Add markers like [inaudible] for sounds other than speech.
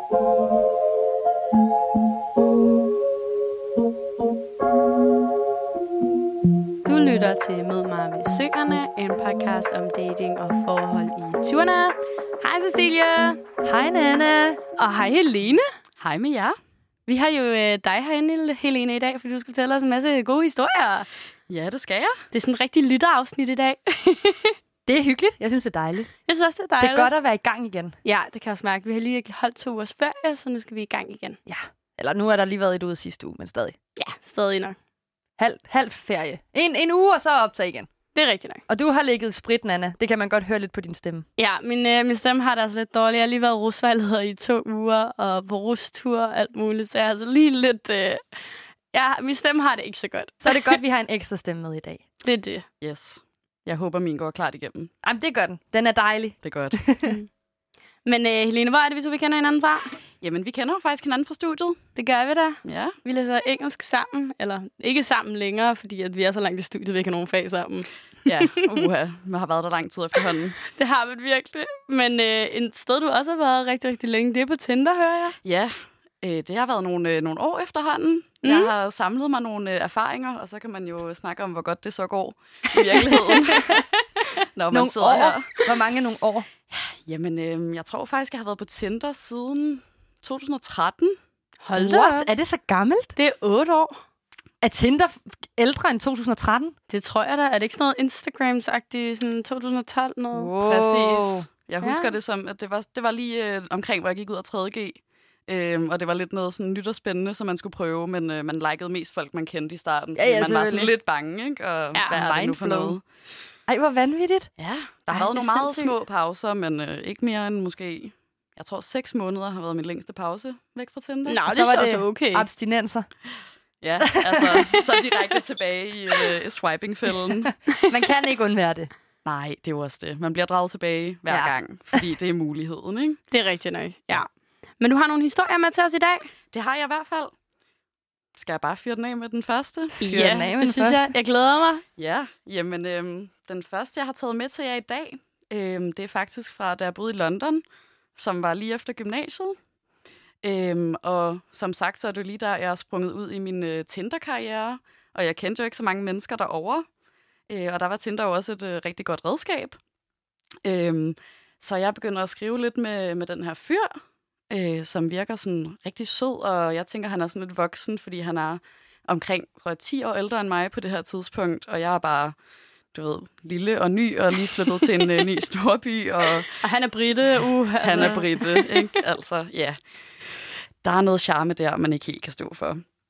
Du lytter til Mød mig ved Søerne, en podcast om dating og forhold i 20'erne. Hej Cecilia. Hej Nana. Og hej Helene. Hej med jer. Vi har jo øh, dig herinde, Helene, i dag, fordi du skal fortælle os en masse gode historier. Ja, det skal jeg. Det er sådan et rigtig lytterafsnit i dag. [laughs] Det er hyggeligt. Jeg synes, det er dejligt. Jeg synes også, det er Det dejligt. er godt at være i gang igen. Ja, det kan jeg også mærke. Vi har lige holdt to ugers ferie, så nu skal vi i gang igen. Ja. Eller nu er der lige været et ude sidste uge, men stadig. Ja, stadig nok. Halv, halv ferie. En, en uge, og så optag igen. Det er rigtigt nok. Og du har ligget i sprit, Nana. Det kan man godt høre lidt på din stemme. Ja, min, øh, min stemme har det altså lidt dårligt. Jeg har lige været rusvejleder i to uger, og på rustur og alt muligt, så jeg er altså lige lidt... Øh, ja, min stemme har det ikke så godt. Så er det godt, vi har en ekstra stemme med i dag. Det er det. Yes. Jeg håber, min går klart igennem. Jamen, det gør den. Den er dejlig. Det er [laughs] godt. Men øh, Helene, hvor er det, hvis vi kender hinanden fra? Jamen, vi kender jo faktisk hinanden fra studiet. Det gør vi da. Ja. Vi læser engelsk sammen, eller ikke sammen længere, fordi at vi er så langt i studiet, vi ikke har nogen fag sammen. [laughs] Ja, uha. Man har været der lang tid efterhånden. Det har vi virkelig. Men øh, et sted, du også har været rigtig, rigtig længe, det er på Tinder, hører jeg. Ja, øh, det har været nogle, øh, nogle år efterhånden. Mm. Jeg har samlet mig nogle øh, erfaringer, og så kan man jo snakke om, hvor godt det så går i [laughs] virkeligheden. Når man Nogle sidder år. her. Hvor mange nogle år? Jamen, øh, jeg tror faktisk, jeg har været på Tinder siden 2013. Hold What? Er det så gammelt? Det er otte år. Er Tinder f- ældre end 2013? Det tror jeg da. Er det ikke sådan noget Instagrams-agtigt, sådan 2012 noget? Wow. Præcis. Jeg Ja. husker ja. det som, at det var, det var lige øh, omkring, hvor jeg gik ud af 3.G. Øhm, og det var lidt noget sådan nyt og spændende, som man skulle prøve, men øh, man likede mest folk, man kendte i starten. Ja, ja, fordi man var sådan selvfølgelig. lidt bange, ikke? Og Ja, ja, hvad er det nu for mindblow. noget? Ej, hvor vanvittigt. Ja, der har Ej, været det er nogle meget sindssygt. små pauser, men øh, ikke mere end måske, jeg tror seks måneder har været min længste pause væk fra Tinder. Nå, Og det så er var så det også okay. Abstinenser. Ja, altså så direkte tilbage i øh, [laughs] swiping-fælden. Man kan ikke undvære det. Nej, det er jo også det. Man bliver draget tilbage hver Ja. ja. gang, fordi det er muligheden, ikke? Det er rigtigt nok, ja. Men du har nogle historier med til os i dag? Det har jeg i hvert fald. Skal jeg bare fyre den af med den første? Fyr den af med det den synes jeg. første. Jeg glæder mig. Ja, jamen øhm, den første, jeg har taget med til jer i dag, øhm, det er faktisk fra, da jeg boede i London, som var lige efter gymnasiet. Øhm, og som sagt, så er det jo lige der, jeg er sprunget ud i min øh, Tinder-karriere, og jeg kendte jo ikke så mange mennesker derovre. Øh, og der var Tinder jo også et øh, rigtig godt redskab. Øhm, så jeg begynder at skrive lidt med, med den her fyr, øh, som virker sådan rigtig sød, og jeg tænker, han er sådan lidt voksen, fordi han er omkring tror jeg, 10 år ældre end mig på det her tidspunkt, og jeg er bare, du ved, lille og ny, og lige flyttet til en øh, ny storby, og Og han er britte. Uh, [laughs] han er britte, ikke? Altså, ja. Der er noget charme der, man ikke helt kan stå for.